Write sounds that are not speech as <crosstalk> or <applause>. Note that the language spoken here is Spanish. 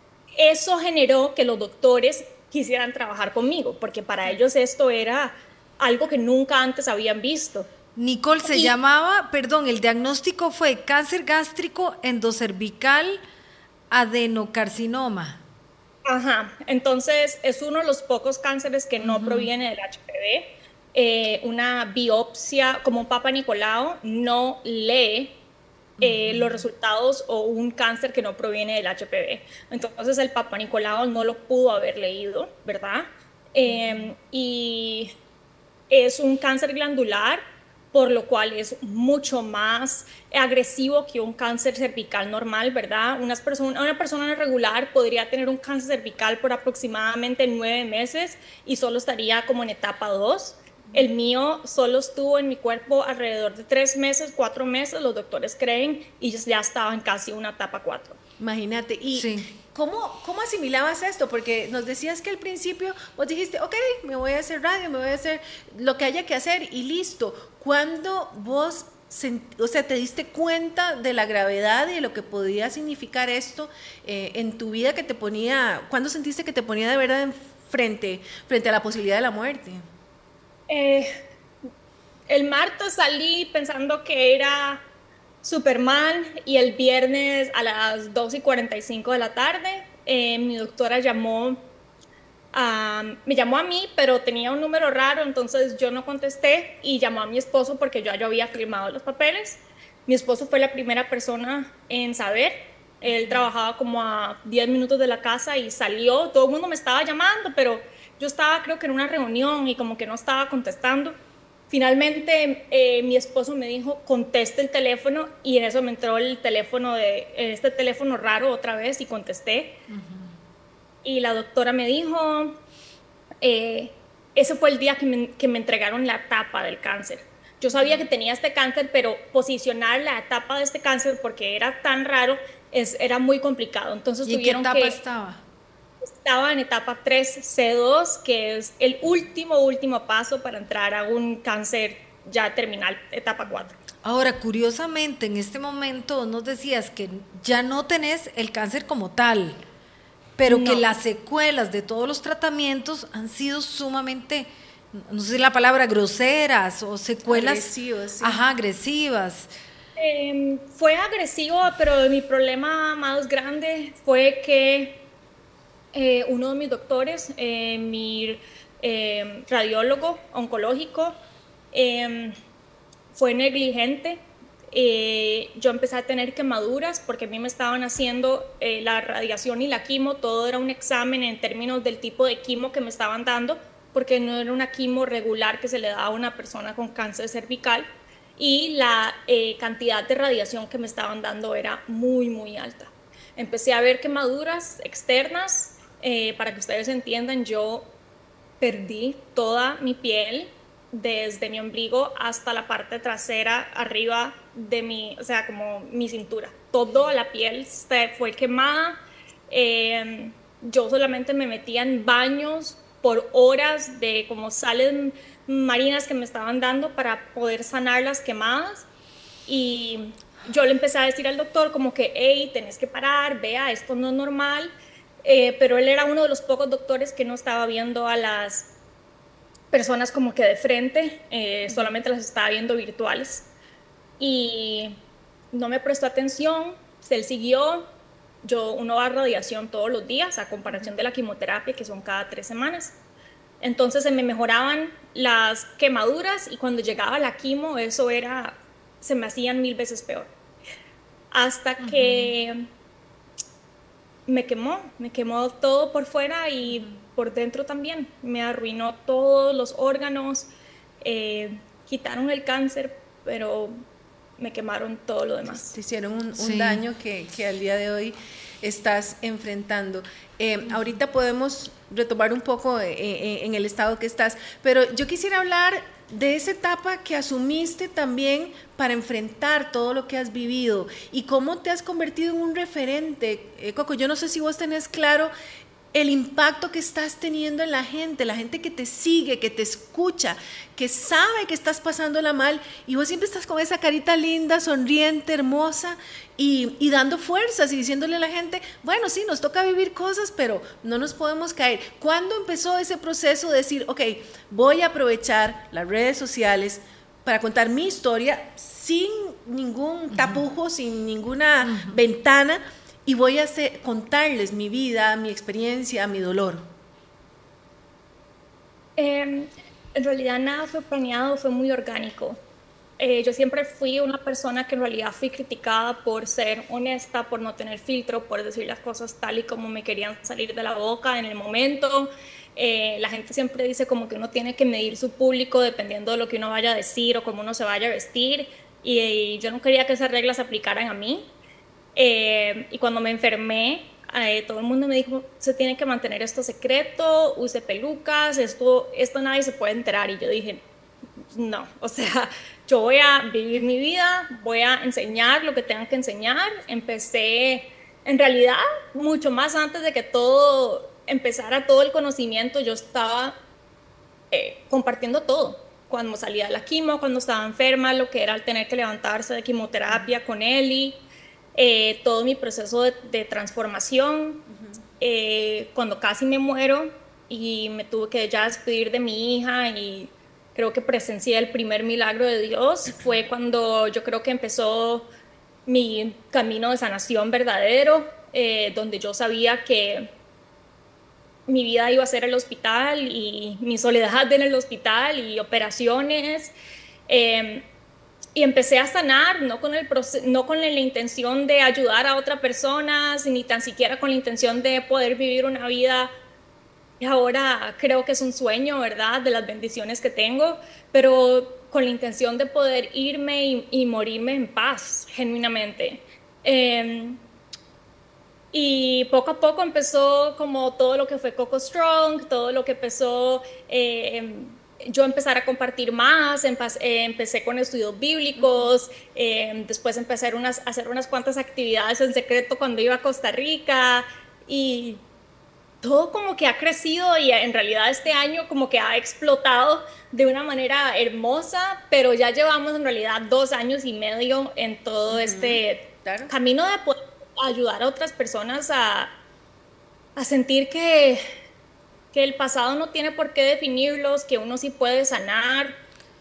eso generó que los doctores quisieran trabajar conmigo, porque para ellos esto era algo que nunca antes habían visto. Nicole se llamaba, perdón, el diagnóstico fue cáncer gástrico endocervical adenocarcinoma. Ajá, entonces es uno de los pocos cánceres que no proviene del HPV. Eh, una biopsia como un Papa Nicolau no lee eh, los resultados o un cáncer que no proviene del HPV. Entonces el Papa Nicolau no lo pudo haber leído, ¿verdad? Em, y es un cáncer glandular, por lo cual es mucho más agresivo que un cáncer cervical normal, ¿verdad? Una persona, regular podría tener un cáncer cervical por aproximadamente nueve meses y solo estaría como en etapa 2. El mío solo estuvo en mi cuerpo alrededor de tres meses, cuatro meses, los doctores creen, y ya estaba en casi una etapa 4. Imagínate, y ¿cómo, ¿cómo asimilabas esto? Porque nos decías que al principio vos dijiste, ok, me voy a hacer radio, me voy a hacer lo que haya que hacer y listo. ¿Cuándo vos, o sea, te diste cuenta de la gravedad y de lo que podía significar esto eh, en tu vida que te ponía, ¿cuándo sentiste que te ponía de verdad frente, frente a la posibilidad de la muerte? Eh, el martes salí pensando que era Superman y el viernes a las 2 y 45 de la tarde eh, mi doctora llamó a, me llamó a mí, pero tenía un número raro, entonces yo no contesté y llamó a mi esposo porque yo ya había firmado los papeles. Mi esposo fue la primera persona en saber. Él trabajaba como a 10 minutos de la casa y salió. Todo el mundo me estaba llamando, pero yo estaba creo que en una reunión y como que no estaba contestando. Finalmente eh, mi esposo me dijo, conteste el teléfono y en eso me entró el teléfono de este teléfono raro otra vez y contesté. Y la doctora me dijo, eh, ese fue el día que me, que me, entregaron la etapa del cáncer. Yo sabía que tenía este cáncer, pero posicionar la etapa de este cáncer porque era tan raro es, era muy complicado. Entonces ¿Y tuvieron qué etapa que, estaba? Estaba en etapa 3C2, que es el último, último paso para entrar a un cáncer ya terminal, etapa 4. Ahora, curiosamente, en este momento nos decías que ya no tenés el cáncer como tal, pero que las secuelas de todos los tratamientos han sido sumamente, no sé si la palabra groseras o secuelas agresivas. Sí. Ajá, agresivas. Eh, fue agresivo, pero mi problema más grande fue que eh, uno de mis doctores, eh, mi eh, radiólogo oncológico, fue negligente. yo empecé a tener quemaduras porque a mí me estaban haciendo la radiación y la quimo, todo era un examen en términos del tipo de quimo que me estaban dando, porque no era una quimo regular que se le daba a una persona con cáncer cervical y la cantidad de radiación que me estaban dando era muy, muy alta. Empecé a ver quemaduras externas, eh, para que ustedes entiendan, yo perdí toda mi piel desde mi ombligo hasta la parte trasera arriba de mi, o sea, como mi cintura. Toda la piel se fue quemada. Eh, yo solamente me metía en baños por horas de como sales marinas que me estaban dando para poder sanar las quemadas. Y yo le empecé a decir al doctor como que, hey, tenés que parar, vea, esto no es normal. Eh, pero él era uno de los pocos doctores que no estaba viendo a las personas como que de frente, eh, solamente las estaba viendo virtuales. Y no me prestó atención, se siguió, yo uno va a radiación todos los días a comparación de la quimioterapia que son cada tres semanas. Entonces se me mejoraban las quemaduras y cuando llegaba la quimo eso era, se me hacían mil veces peor. Hasta que me quemó, me quemó todo por fuera y por dentro también. Me arruinó todos los órganos, eh, quitaron el cáncer, pero me quemaron todo lo demás. Te hicieron un, daño que, que, al día de hoy estás enfrentando. Eh, ahorita podemos retomar un poco eh, en el estado que estás, pero yo quisiera hablar de esa etapa que asumiste también para enfrentar todo lo que has vivido y cómo te has convertido en un referente. Coco, yo no sé si vos tenés claro el impacto que estás teniendo en la gente, la gente que te sigue, que te escucha, que sabe que estás pasándola mal y vos siempre estás con esa carita linda, sonriente, hermosa y, dando fuerzas y diciéndole a la gente, bueno, sí, nos toca vivir cosas, pero no nos podemos caer. ¿Cuándo empezó ese proceso de decir, ok, voy a aprovechar las redes sociales para contar mi historia sin ningún tapujo, sin ninguna ventana? Y voy a contarles mi vida, mi experiencia, mi dolor? Em, en realidad nada fue planeado, fue muy orgánico. Eh, yo siempre fui una persona que en realidad fui criticada por ser honesta, por no tener filtro, por decir las cosas tal y como me querían salir de la boca en el momento. Eh, la gente siempre dice como que uno tiene que medir su público dependiendo de lo que uno vaya a decir o cómo uno se vaya a vestir. y yo no quería que esas reglas se aplicaran a mí. Eh, y cuando me enfermé, eh, todo el mundo me dijo, se tiene que mantener esto secreto, use pelucas, esto, esto nadie se puede enterar. Y yo dije, no, o sea, <laughs> yo voy a vivir mi vida, voy a enseñar lo que tengan que enseñar. Empecé, en realidad, mucho más antes de que todo empezara, todo el conocimiento, yo estaba eh, compartiendo todo. Cuando salía de la quimo, cuando estaba enferma, lo que era el tener que levantarse de quimioterapia con Eli. Eh, todo mi proceso de, transformación, eh, cuando casi me muero y me tuve que ya despedir de mi hija y creo que presencié el primer milagro de Dios, fue cuando yo creo que empezó mi camino de sanación verdadero, eh, donde yo sabía que mi vida iba a ser el hospital y mi soledad en el hospital y operaciones y empecé a sanar, no con, el no con la intención de ayudar a otra persona, ni tan siquiera con la intención de poder vivir una vida y ahora creo que es un sueño, ¿verdad? De las bendiciones que tengo, pero con la intención de poder irme y, morirme en paz, genuinamente. Em, y poco a poco empezó como todo lo que fue Coco Strong, todo lo que empezó... Eh, yo empezar a compartir más, eh, empecé con estudios bíblicos, eh, después empecé a hacer unas, cuantas actividades en secreto cuando iba a Costa Rica y todo como que ha crecido y en realidad este año como que ha explotado de una manera hermosa, pero ya llevamos en realidad dos años y medio en todo este camino de poder ayudar a otras personas a, a sentir que que el pasado no tiene por qué definirlos, que uno sí puede sanar.